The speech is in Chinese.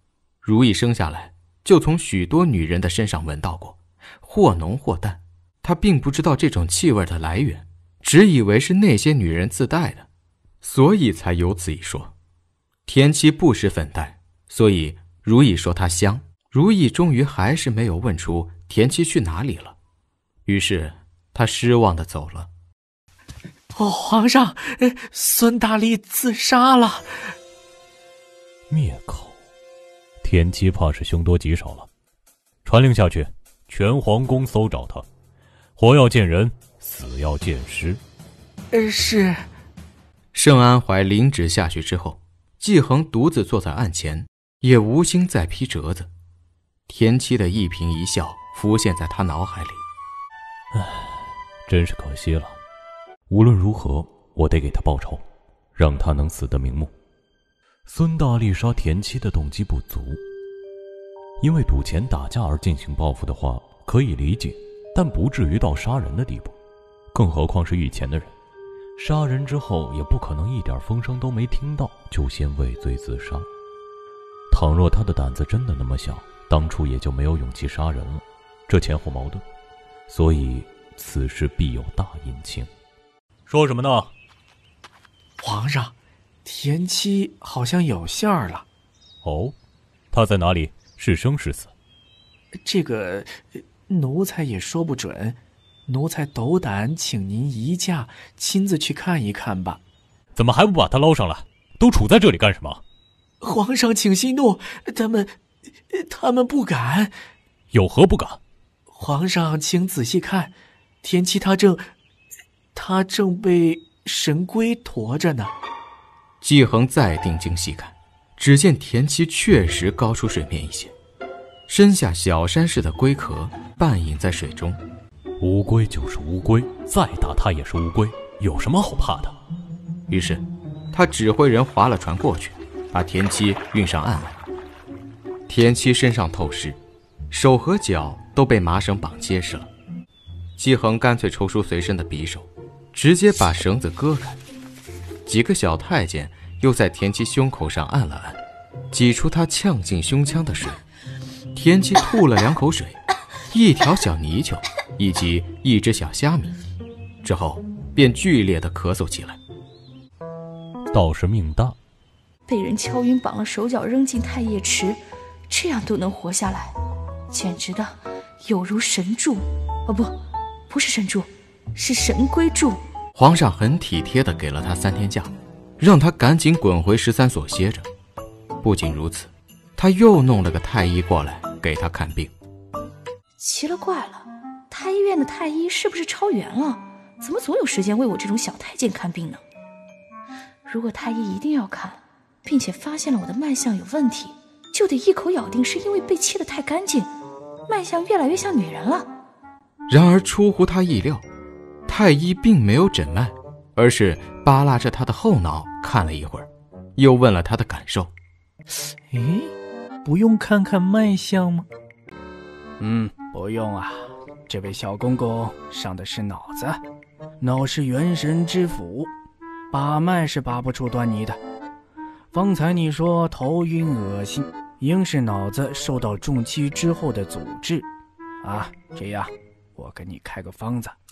如意生下来就从许多女人的身上闻到过，或浓或淡，他并不知道这种气味的来源。只以为是那些女人自带的，所以才有此一说。田七不施粉黛，所以如意说她香。如意终于还是没有问出田七去哪里了，于是他失望的走了。哦，皇上，孙大力自杀了。灭口，田七怕是凶多吉少了。传令下去，全皇宫搜找他，活要见人。死要见尸。呃，是。盛安怀领旨下去之后，季恒独自坐在案前，也无心再批折子。田七的一颦一笑浮现在他脑海里。唉，真是可惜了。无论如何，我得给他报仇，让他能死得瞑目。孙大力杀田七的动机不足，因为赌钱打架而进行报复的话，可以理解，但不至于到杀人的地步。更何况是御前的人，杀人之后也不可能一点风声都没听到就先畏罪自杀。倘若他的胆子真的那么小，当初也就没有勇气杀人了。这前后矛盾，所以此事必有大隐情。说什么呢？皇上，田七好像有信儿了。哦，他在哪里？是生是死？这个奴才也说不准。奴才斗胆请您移驾，亲自去看一看吧。怎么还不把他捞上来？都杵在这里干什么？皇上，请息怒，他们，他们不敢。有何不敢？皇上，请仔细看，田七他正，他正被神龟驮着呢。季恒再定睛细看，只见田七确实高出水面一些，身下小山似的龟壳半隐在水中。乌龟就是乌龟，再大它也是乌龟，有什么好怕的？于是，他指挥人划了船过去，把田七运上岸来。田七身上透湿，手和脚都被麻绳绑结实了。季恒干脆抽出随身的匕首，直接把绳子割开。几个小太监又在田七胸口上按了按，挤出他呛进胸腔的水。田七吐了两口水，一条小泥鳅。以及一只小虾米，之后便剧烈的咳嗽起来。倒是命大，被人敲晕绑了手脚扔进太液池，这样都能活下来，简直的有如神助。哦不，不是神助，是神龟助。皇上很体贴的给了他三天假，让他赶紧滚回十三所歇着。不仅如此，他又弄了个太医过来给他看病。奇了怪了。太医院的太医是不是超员了？怎么总有时间为我这种小太监看病呢？如果太医一定要看，并且发现了我的脉象有问题，就得一口咬定是因为被切得太干净，脉象越来越像女人了。然而出乎他意料，太医并没有诊脉，而是扒拉着他的后脑看了一会儿，又问了他的感受。诶，不用看看脉象吗？嗯，不用啊。这位小公公伤的是脑子，脑是元神之府，把脉是把不出端倪的。方才你说头晕恶心，应是脑子受到重击之后的阻滞。啊，这样，我给你开个方子，